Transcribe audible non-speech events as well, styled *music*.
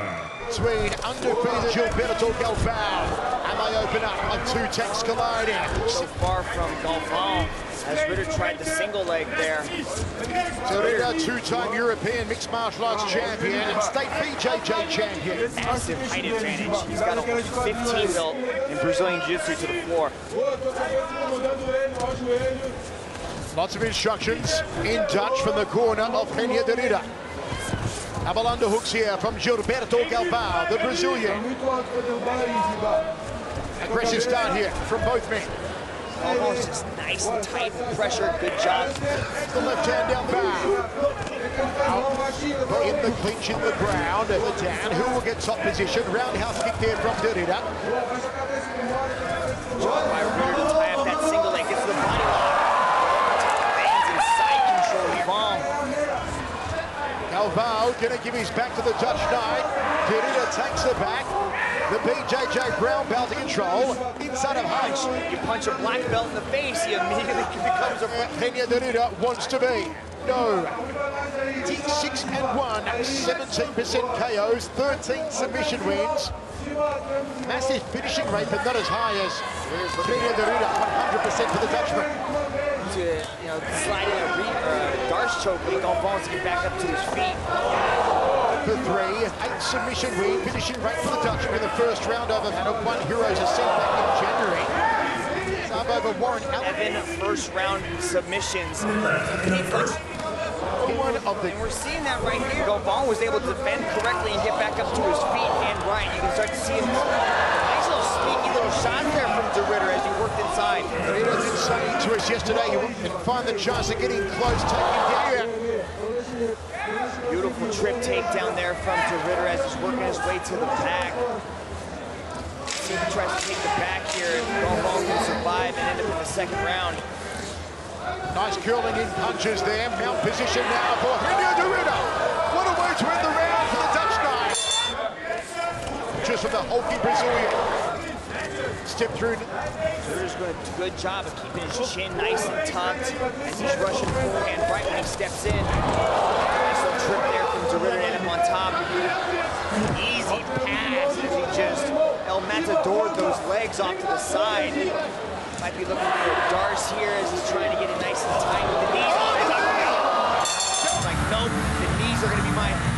Between undefeated Gilberto Galvao and I open up on two techs colliding. So far from Galvao as Ridder tried the single leg there. Ridder, two-time European mixed martial arts champion and state BJJ champion. Massive height advantage. He's got a 15 belt in Brazilian Jiu-Jitsu to the floor. Lots of instructions in Dutch from the corner of Reinier de Ridder. Double underhooks here from Gilberto Galvao, the Brazilian. Aggressive start here from both men. Almost just nice and tight pressure. Good job. The left hand down back. In the clinch in the ground. The down. Who will get top position? Roundhouse kick there from de Ridder. By Ridder to tie up that single leg. Gets to the body lock. Bands in side control. Yvonne. Give his back to the Dutch Knight. de Ridder takes the back. The BJJ brown belt to control. Inside of Hunch. You punch a black belt in the face, he immediately *laughs* becomes a... Uh, Reinier de Ridder wants to be. No. 6 and 1, 17% KOs, 13 submission wins. Massive finishing rate, but not as high as de Ridder, 100% for the Dutchman. To, you know, slide in a, re, uh, Darce choke, but Galvao's to get back up to his feet. For three, eight submission win, finishing right for the Dutchman in the first round and a one Heroes ascent back in January. Sub over Warren Seven first round submissions. One of the and we're seeing that right here. Galvao was able to defend correctly and get back up to his feet and right. You can start to see him. Nice little sneaky little shot there from De Ridder as he worked inside. Rita did say to us yesterday he didn't find the chance of getting close, taking down. Beautiful trip takedown there from De Ridder as he's working his way to the back. See if he tries to take the back here and Galvao can survive and end up in the second round. Nice curling in punches there. Mount position now for Peña de What a way to end the round for the Dutch Knight. Just from the hulky Brazilian. Step through. Ridder's doing a good job of keeping his chin nice and tucked as he's rushing forehand right when he steps in. Nice little trip there from De and him on top. Easy pass as he just El Matador those legs off to the side. Might be looking for a Darce here as he's trying to get it nice and tight with the knees. Oh, he's like, like, nope, the knees are gonna be my